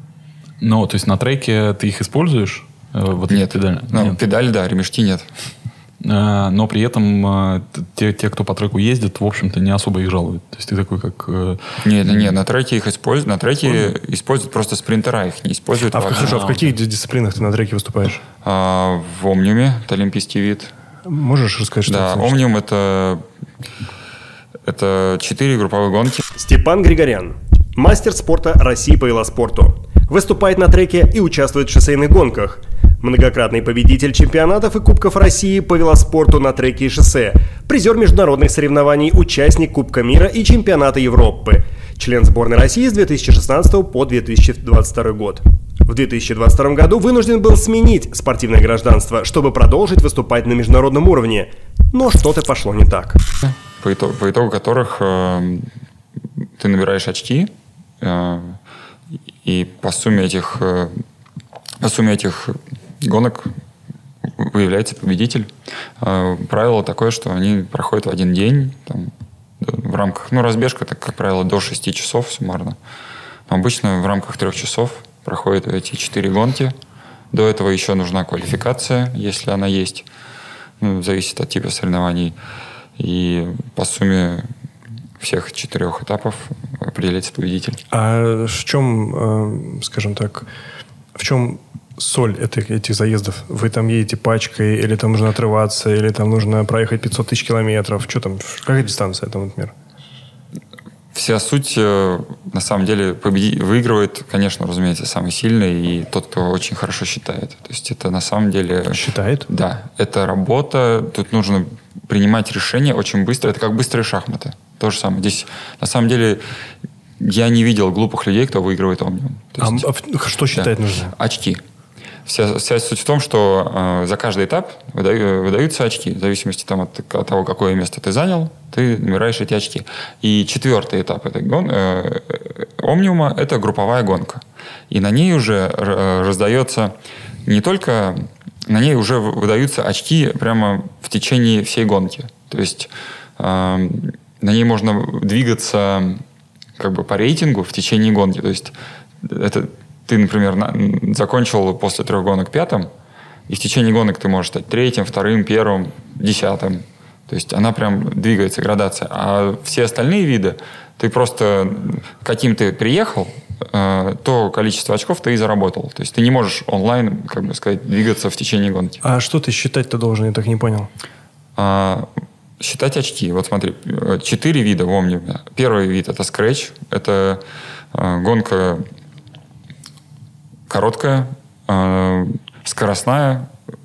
Ну, то есть на треке ты их используешь? Э, Вот Нет, педали? Ну, Нет. педали, да, ремешки нет. А, Но при этом а, т- те, те, кто по треку ездит, в общем-то, не особо их жалуют. То есть ты такой, как... э, Нет, нет, на треке их используют, на треке используют просто спринтера, их не используют А в, слушай, а в каких ди- дисциплинах ты на треке выступаешь? А, в Омниуме, это олимпийский вид. Можешь рассказать, что Да, это значит? Омниум это это четыре групповые гонки. Степан Григорян, мастер спорта России по велоспорту. Выступает на треке и участвует в шоссейных гонках. Многократный победитель чемпионатов и Кубков России по велоспорту на треке и шоссе. Призер международных соревнований, участник Кубка мира и чемпионата Европы. Член сборной России с 2016 по 2022 год. В 2022 году вынужден был сменить спортивное гражданство, чтобы продолжить выступать на международном уровне. Но что-то пошло не так. По, итогу, по итогу которых э, ты набираешь очки, э, и по сумме этих, э, по сумме этих гонок выявляется победитель. Э, правило такое, что они проходят в один день, там, в рамках, ну, разбежка, так, как правило, до 6 часов суммарно. Но обычно в рамках трех часов проходят эти четыре гонки. До этого еще нужна квалификация, если она есть. Ну, зависит от типа соревнований. И по сумме всех четырех этапов определяется победитель. А в чем, э, скажем так, в чем соль этих, этих заездов? Вы там едете пачкой, или там нужно отрываться, или там нужно проехать 500 тысяч километров? Что там? Какая дистанция там, например? Вся суть, э, на самом деле, победи... выигрывает, конечно, разумеется, самый сильный и тот, кто очень хорошо считает. То есть это на самом деле... Считает? Да. Это работа. Тут нужно принимать решения очень быстро. Это как быстрые шахматы. То же самое. Здесь, на самом деле, я не видел глупых людей, кто выигрывает Омниум. А, а что считать да. нужно? Очки. Вся, вся суть в том, что э, за каждый этап выдаю, выдаются очки. В зависимости там, от, от того, какое место ты занял, ты набираешь эти очки. И четвертый этап этой гон, э, Омниума – это групповая гонка. И на ней уже э, раздается не только... На ней уже выдаются очки прямо в течение всей гонки. То есть э, на ней можно двигаться как бы по рейтингу в течение гонки. То есть это ты, например, на, закончил после трех гонок пятым, и в течение гонок ты можешь стать третьим, вторым, первым, десятым. То есть она прям двигается, градация. А все остальные виды, ты просто каким ты приехал, то количество очков ты и заработал. То есть ты не можешь онлайн, как бы сказать, двигаться в течение гонки. А что ты считать-то должен, я так не понял? А, считать очки. Вот смотри, четыре вида в Omni. Первый вид – это скретч. Это э, гонка короткая, э, скоростная,